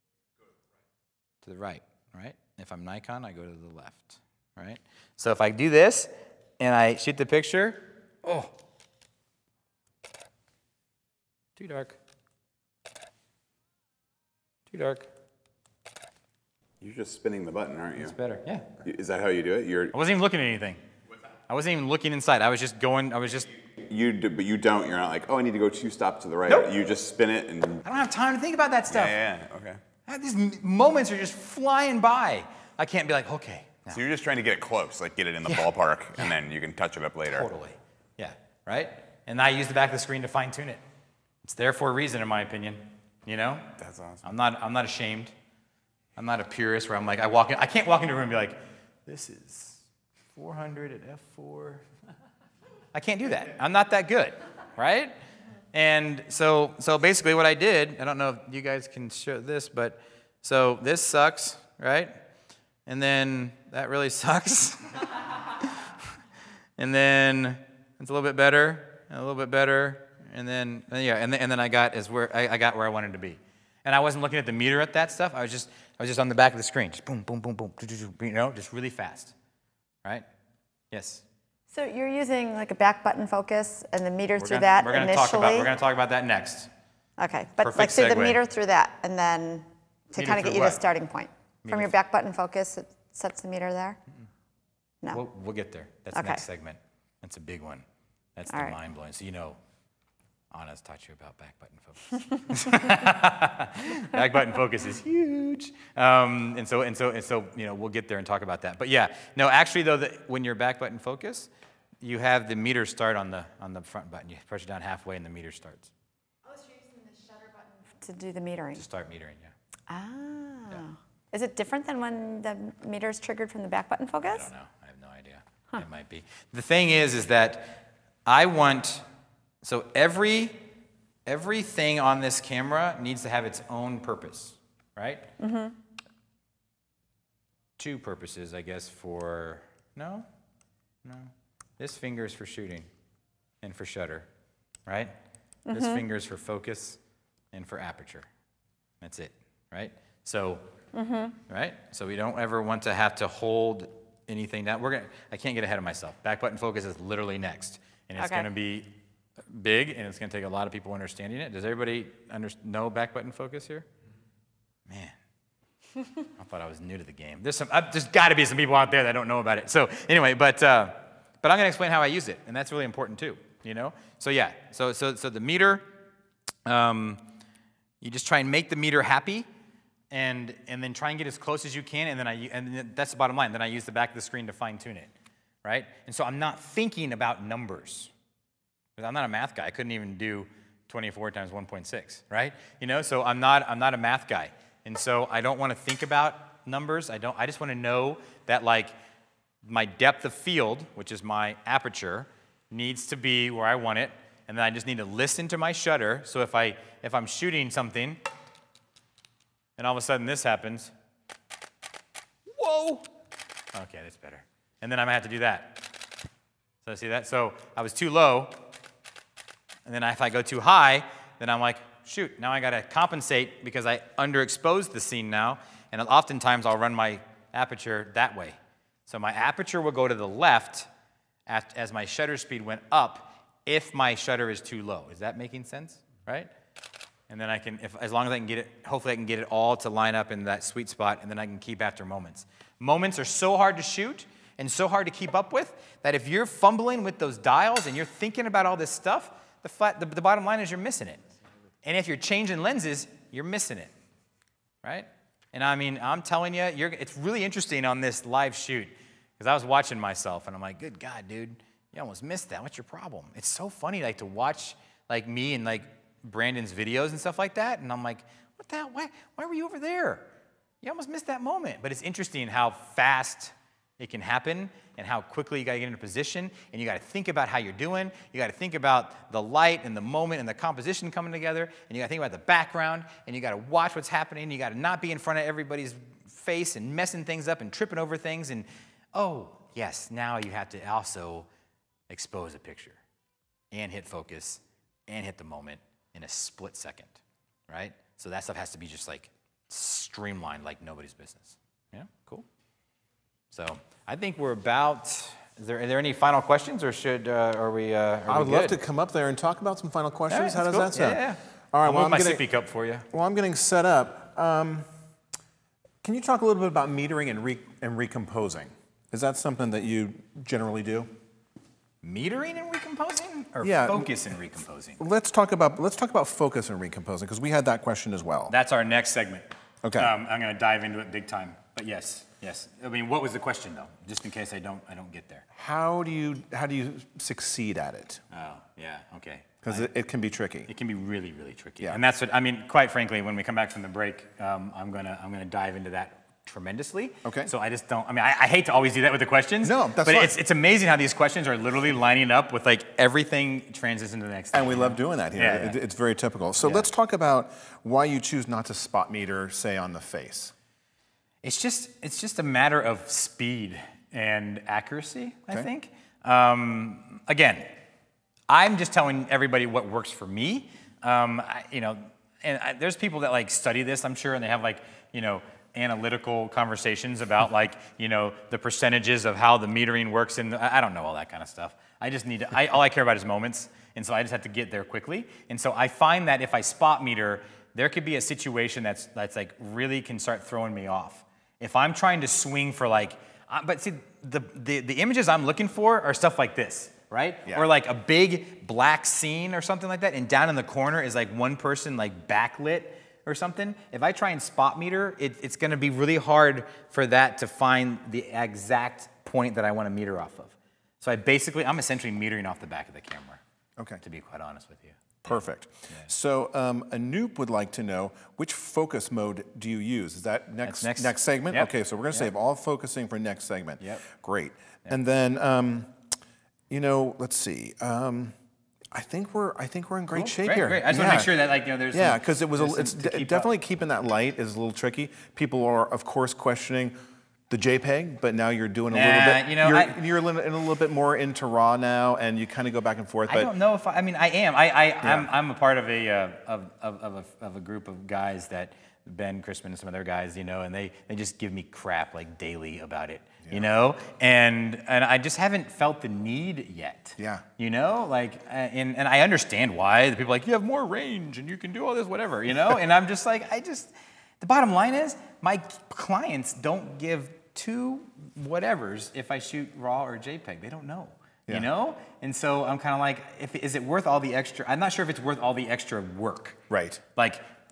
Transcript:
To the right, right? If I'm Nikon, I go to the left, right? So if I do this and I shoot the picture, oh, too dark. Too dark. You're just spinning the button, aren't you? It's better. Yeah. Is that how you do it? You're I wasn't even looking at anything. I wasn't even looking inside. I was just going, I was just, you, do, but you don't. You're not like, oh, I need to go two stops to the right. Nope. You just spin it and. I don't have time to think about that stuff. yeah, yeah. Okay. Ah, These moments are just flying by. I can't be like, okay, So you're just trying to get it close, like get it in the Yeah. ballpark, and then you can touch it up later. totally. Yeah, right? And I use the back of the screen to fine tune it. It's there for a reason, in my opinion. You know? That's awesome. I'm not, I'm not ashamed. I'm not a purist where I'm like, I walk in, I can't walk into a room and be like, this is 400 at f4. I can't do that. I'm not that good, right? And so, so basically what I did, I don't know if you guys can show this, but so this sucks, right? And then that really sucks. and then it's a little bit better, and a little bit better, and then and yeah, and then, and then I got is where I, I got where I wanted to be, and I wasn't looking at the meter at that stuff. I was just I was just on the back of the screen, just boom, boom, boom, boom, you know, just really fast, right? Yes. So you're using like a back button focus and the meter We're through gonna, that we're gonna initially? talk about we're gonna talk about that next. Okay, but perfect like through the meter through that and then to Meter kind of get you to what? the starting point. Meter From your back button focus, sets the meter there? No. We'll, we'll get there. That's Okay. the next segment. That's a big one. That's the All right. mind blowing. So you know, Anna's taught you about back button focus. back button focus is huge. Um, and so and so and so you know we'll get there and talk about that. But yeah, no, actually though, the, when you're back button focus, you have the meter start on the on the front button. You push it down halfway, and the meter starts Oh, so you're using the shutter button To do the metering. to start metering. Yeah. Ah. Is it different than when the meter is triggered from the back button focus? I don't know. I have no idea. It might be. The thing is, is that I want so every everything on this camera needs to have its own purpose, right? Mm-hmm. Two purposes, I guess. For no, no. This finger is for shooting, and for shutter, right? This finger is for focus, and for aperture. That's it, right? So right? So we don't ever want to have to hold anything down. We're gonna. I can't get ahead of myself. Back button focus is literally next, and it's Okay. gonna be big, and it's gonna take a lot of people understanding it. Does everybody under, know back button focus here? Man, I thought I was new to the game. There's some. Uh, there's got to be some people out there that don't know about it. So anyway, but uh, but I'm gonna explain how I use it, and that's really important too. You know. So yeah. So so so the meter. Um, you just try and make the meter happy and, and then try and get as close as you can and then I, and that's the bottom line then i use the back of the screen to fine tune it right? And so i'm not thinking about numbers. I'm not a math guy. I couldn't even do 24 times 1.6 right? You know so i'm not i'm not a math guy. And so i don't want to think about numbers. I don't i just want to know that like my depth of field which is my aperture needs to be where i want it and then i just need to listen to my shutter. So if i if i'm shooting something and all of a sudden this happens. Whoa! Okay, that's better. And then I'm gonna have to do that. So I see that? So I was too low, and then if I go too high, then I'm like, shoot, now I gotta compensate because I underexposed the scene now, and oftentimes I'll run my aperture that way. So my aperture will go to the left as my shutter speed went up if my shutter is too low. Is that making sense? Right? And then I can, if, as long as I can get it, hopefully I can get it all to line up in that sweet spot, and then I can keep after moments. Moments are so hard to shoot and so hard to keep up with that if you're fumbling with those dials and you're thinking about all this stuff, the, flat, the, the bottom line is you're missing it. And if you're changing lenses, you're missing it, right? And I mean, I'm telling you, you're, it's really interesting on this live shoot because I was watching myself and I'm like, good God, dude, you almost missed that. What's your problem? It's so funny, like to watch like me and like Brandon's videos and stuff like that, and I'm like, what the hell? Why, why were you over there? You almost missed that moment. But it's interesting how fast it can happen and how quickly you got to get into position and you got to think about how you're doing. You got to think about the light and the moment and the composition coming together and you got to think about the background and you got to watch what's happening. You got to not be in front of everybody's face and messing things up and tripping over things and oh, yes, now you have to also expose a picture and hit focus and hit the moment in a split second, right? So that stuff has to be just like streamlined like nobody's business. Yeah, cool. So I think we're about. Is there, are there any final questions, or should uh, are we? Uh, are I we would love to come up there and talk about some final questions. right, How does that's that sound? Yeah, yeah. All right, I'll well, I'm my getting, sippy cup for you. well, I'm getting set up. Um, can you talk a little bit about metering and, re- and recomposing? Is that something that you generally do? Metering and recomposing, or Yeah. focus and recomposing. Let's talk about let's talk about focus and recomposing because we had that question as well. That's our next segment. Okay. Um, I'm going to dive into it big time. But yes, yes. I mean, what was the question though? Just in case I don't, I don't get there. How do you how do you succeed at it? Oh, yeah. Okay. Because it, it can be tricky. It can be really, really tricky. Yeah. And that's what I mean. Quite frankly, when we come back from the break, um, I'm gonna I'm gonna dive into that tremendously. Okay. So I just don't. I mean, I, I hate to always do that with the questions. No, that's But fine. it's it's amazing how these questions are literally lining up with like everything transitions into the next. And thing, we love know? doing that here. Yeah, It- it's very typical. So let's talk about why you choose not to spot meter, say, on the face. It's just it's just a matter of speed and accuracy. I think. Um, again, I'm just telling everybody what works for me. Um, I, you know, and I, there's people that like study this, I'm sure, and they have like you know analytical conversations about like you know the percentages of how the metering works. And I I don't know all that kind of stuff. I just need to. I, all I care about is moments, and so I just have to get there quickly. And so I find that if I spot meter, there could be a situation that's that's like really can start throwing me off. If I'm trying to swing for like, uh, but see, the, the, the images I'm looking for are stuff like this, right? Yeah. Or like a big black scene or something like that, and down in the corner is like one person like backlit or something. If I try and spot meter, it, it's gonna be really hard for that to find the exact point that I wanna meter off of. So I basically, I'm essentially metering off the back of the camera. Okay. To be quite honest with you. Perfect. So um, Anoop would like to know which focus mode do you use? Is that next That's next. segment? Yep. Okay, so we're going to Yep. save all focusing for next segment. Yep. Great. And then, um, you know, let's see. Um, I think we're I think we're in great Cool. shape Great, here. great. I just wanna make sure that, like, you know, there's yeah because it was a, it's to de- up. definitely keeping that light is a little tricky. People are of course questioning the JPEG, but now you're doing a little Nah, bit. you know, you're, I- you're a little, in a little bit more into RAW now, and you kind of go back and forth. I But don't know if I, I mean I am. I, I I'm, I'm a part of a uh, of, of, of, a, of a group of guys that Ben Crispin and some other guys, you know, and they, they just give me crap like daily about it, you know, and and I just haven't felt the need yet. Yeah. You know, like uh, and and I understand why the people are like you have more range and you can do all this whatever, you know, and I'm just like I just the bottom line is my clients don't give two whatevers if I shoot raw or JPEG. They don't know Yeah. you know and so i'm kind of like if, is it worth all the extra i'm not sure if it's worth all the extra work Right. like